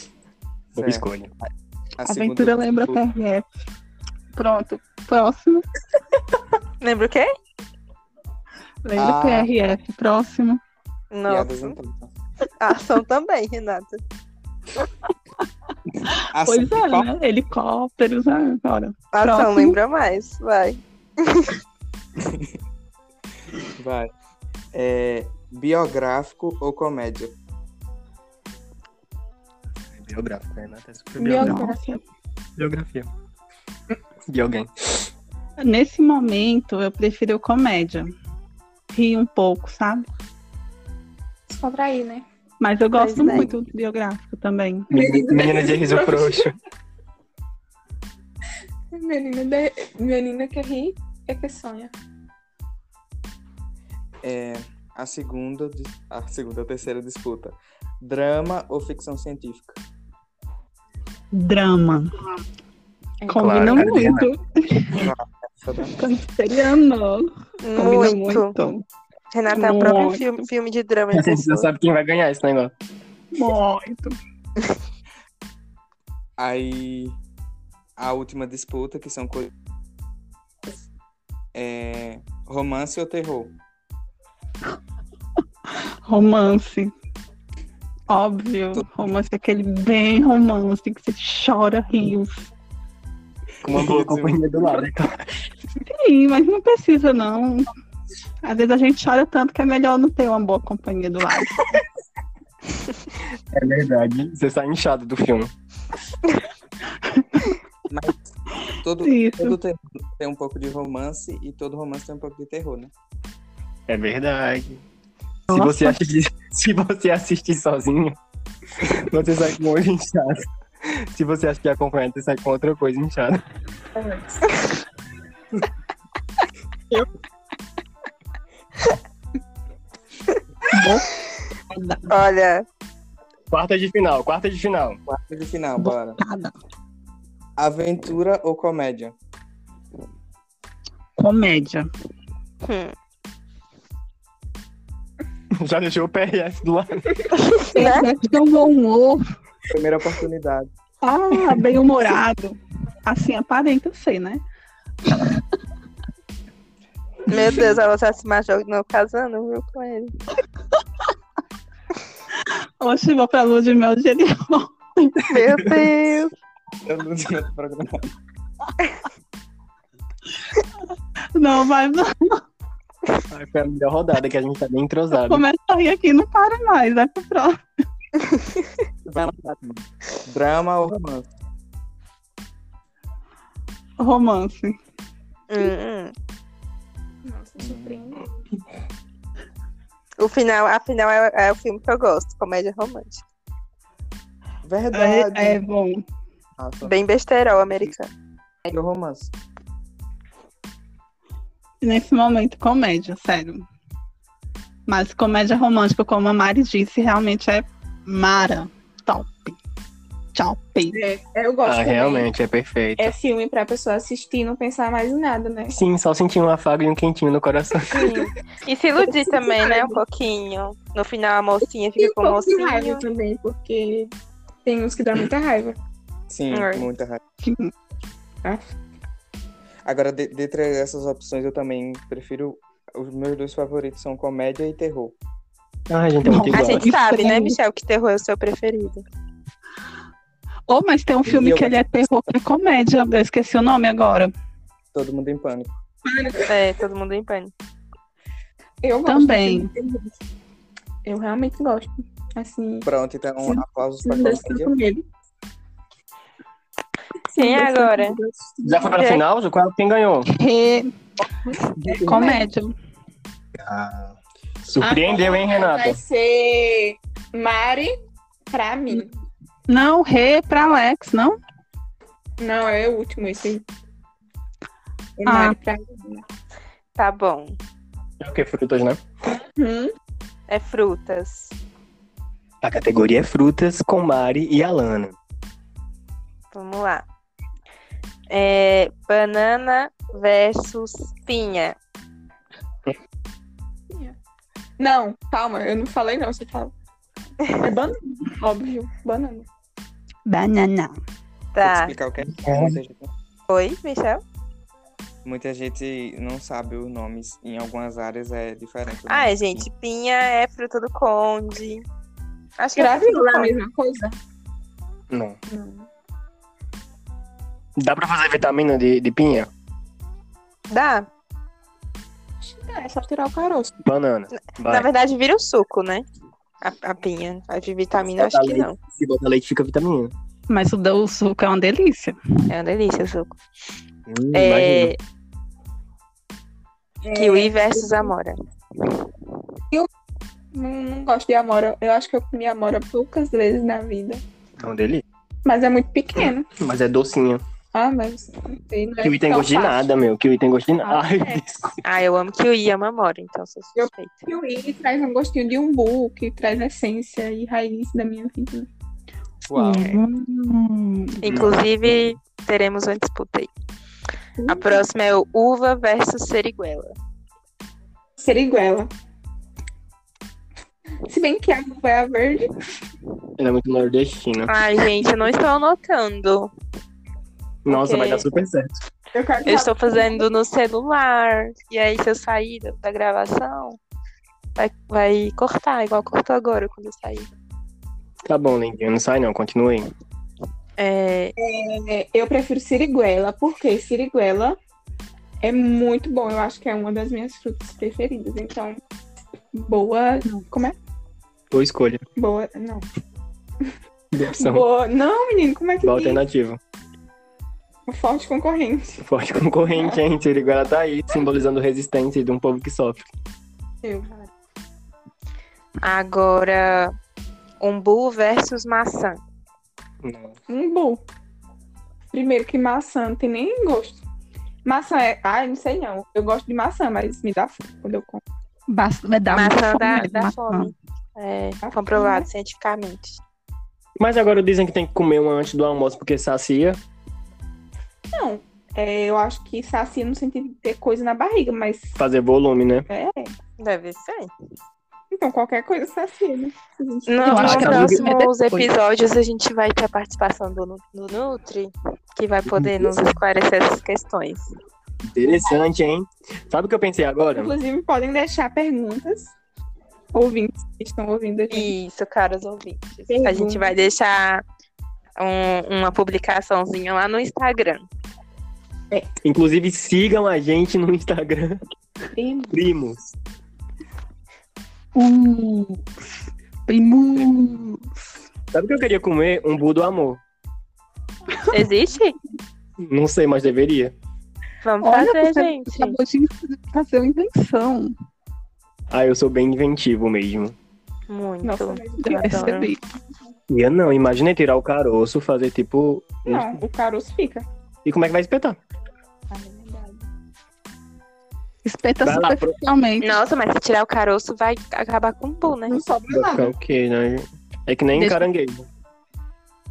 Certo. escolha. A aventura segunda lembra disputa- PRF. Pronto. Próximo. Lembra o quê? Lembra Ah. PRF. Próximo. Piadas né? Nossa. internas. A ação também, Renata. Pois Assim, é, qual- né? Helicópteros, né? Ora. Nossa, não Próximo. lembra mais. Vai. Vai. É, biográfico ou comédia? É biográfico, né? Renata? É super biográfico. Biografia. Biografia. De alguém. Nesse momento, eu prefiro comédia. Ri um pouco, sabe? Descontrair, né? Mas eu Pois é. gosto bem. muito do biográfico também. Menina, menina de riso frouxo. Menina, de... Menina que ri é que sonha. É, a segunda, dis- a segunda ou terceira disputa. Drama ou ficção científica? Drama. Combina É. Claro, cadê, né? muito. Essa da- Canceriano. Combina Muito. muito. Renata, é o próprio Muito. filme, filme de drama. A gente já sabe quem vai ganhar esse negócio. Muito. Aí a última disputa, que são coisas. É, romance ou terror? Romance. Óbvio. Romance é aquele bem romance que você chora rios. Com uma boa companhia do lado. Então. Sim, mas não precisa, não. Às vezes a gente chora tanto que é melhor não ter uma boa companhia do lado. É verdade. Você sai inchado do filme. Todo, Isso. todo terror tem um pouco de romance e todo romance tem um pouco de terror, né? É verdade. Se Nossa. você, assistir, se você assistir sozinho, você sai com o olho inchado. Se você acha que é acompanhado, você sai com outra coisa inchada. Olha, Quarta de final, quarta de final. Quarta de final, bora. Bocada. Aventura ou comédia? Comédia. hum, Já deixou o PRF do lado. né? Tem um bom humor. Primeira oportunidade. Ah, bem humorado. Assim, aparenta ser, né? Meu Deus, ela já se machucou de novo casando, viu, com ele. Oxe, vou pra lua de mel de Jericó. Meu Deus. Eu não tinha outro programa. Não, vai, não. Ai, Ah, Foi a melhor rodada que a gente tá bem entrosado. começa a rir aqui, não para mais. Vai pro próximo. Vai lá. Drama ou romance? Romance. Hum, hum. Nossa, surpreende. O final, a final é, é o filme que eu gosto, comédia romântica. Verdade. É, é bom. Nossa, Bem besterol americano. e o romance. Nesse momento, comédia, sério. Mas comédia romântica, como a Mari disse, realmente é mara. Top. Top. É, eu gosto. Ah, também. realmente, é perfeito. É filme pra pessoa assistir e não pensar mais em nada, né? Sim, só sentir um afago e um quentinho no coração. E se iludir também, né? Um pouquinho. No final a mocinha fica E um com né? o pouco de mocinho. raiva também, porque tem uns que dá muita raiva. Sim, Alright. muita raiva. Sim. Agora, de- dentre essas opções, eu também prefiro. Os meus dois favoritos são comédia e terror. Ai, gente, é muito Não, A igual. gente sabe, né, Estranho. Michel, que terror é o seu preferido. Ou, mas tem um filme eu- que ele é terror que é comédia. Eu esqueci o nome agora. Todo mundo em pânico. É, todo mundo em pânico. Eu gosto. Também. assim, Eu realmente gosto. Assim, Pronto, então Sim. aplausos pra não deixo comédia. com medo. Quem é agora? Já foi pra É. final? Já Qual quem ganhou? Re- Comédia. Surpreendeu, hein, Vai Renata? ser Mari pra mim. Não, re pra Alex, não? Não, é o último esse aí. É Ah. Mari pra mim. Tá bom. É o que? Frutas, né? Hum, É frutas. A categoria é frutas com Mari e Alana. Vamos lá. É, banana versus pinha. Não, calma, eu não falei não, você fala. É banana, óbvio, banana. Banana. Vou te Tá. explicar o que é. É. Muita gente, Oi, Michel? muita gente não sabe os nomes. Em algumas áreas é diferente. né? Ai, gente, pinha é fruta do conde. Acho que é Grave fruta do é a conde. mesma coisa. Não. Não. Dá pra fazer vitamina de, de pinha? Dá. Acho que dá, é só tirar o caroço. Banana. Na Vai. verdade, vira o suco, né? A, a pinha. A de vitamina, eu acho que não. Se botar leite, fica vitamina. Mas o, da- o suco é uma delícia. É uma delícia o suco. Hum, É... imagina. Kiwi versus Amora. Não, não gosto de amora. Eu acho que eu comi amora poucas vezes na vida. É um delícia. Mas é muito pequeno. Mas é docinho. Ah, mas não sei. Não é Kiwi tem tão gosto de fácil. nada, meu. Kiwi tem gosto de nada. Ah, Ai, é. desculpa. Ah, eu amo Kiwi e amo Amora, então sou Eu- suspeita. Kiwi traz um gostinho de umbu, que traz essência e raiz da minha vida. Uau. é. Hum. Inclusive, teremos uma disputa aí. A próxima é o Uva versus Seriguela. Seriguela. Se bem que a uva é a verde, Ela é muito nordestina. Ai, gente, eu não estou anotando. Nossa, ok. vai dar super certo. eu quero Eu estou fazendo no celular. E aí, se eu sair da, da gravação, vai, vai cortar, igual cortou agora quando eu saí. Tá bom, lindinho. Não sai não, continue. É, É, Eu prefiro siriguela, porque siriguela é muito bom. Eu acho que é uma das minhas frutas preferidas. Então, boa. Como é? Boa escolha. Boa. Não. Boa opção. Boa. Não, menino, como é que Boa diz? alternativa. Forte concorrente. Forte concorrente, hein? Seriguela tá aí, simbolizando resistência de um povo que sofre. Eu. agora, umbu versus maçã. Não. Um bom. Primeiro que maçã não tem nem gosto. Maçã é. Ai, não sei não. Eu gosto de maçã, mas me dá fome quando eu como. Basta, vai dar muita maçã fome dá, mesmo, dá maçã. fome. É, comprovado cientificamente. Mas agora dizem que tem que comer uma antes do almoço porque sacia. Não. É, eu acho que sacia no sentido de ter coisa na barriga, mas. Fazer volume, né? É. Deve ser. Então, qualquer coisa sacia, né? Se a gente No, Eu acho nos que ela devia comer próximos depois. episódios a gente vai ter a participação do, Nu- do Nutri, que vai poder nos esclarecer essas questões. Interessante, hein? Sabe o que eu pensei agora? É. Inclusive, podem deixar perguntas. Ouvintes que estão ouvindo a gente. Isso, caros ouvintes. A Pergunta. gente vai deixar um- uma publicaçãozinha lá no Instagram. Inclusive, sigam a gente no Instagram, primos. Uh, primo. Sabe o que eu queria comer? Um bu do amor. Existe? Não sei, mas deveria. Vamos Olha, fazer, você gente. tá acabou de fazer uma invenção. Ah, eu sou bem inventivo mesmo. Muito. Nossa, mas Eu Eu adoro. percebi. E eu não, imaginei tirar o caroço, fazer tipo. não, o caroço fica. E como é que vai espetar? Ah, é Espeta Vai lá, pro- superficialmente. Nossa, mas se tirar o caroço vai acabar com o bu, né? Não sobra Vai ficar nada. o quê, né? É que nem Deixa- caranguejo.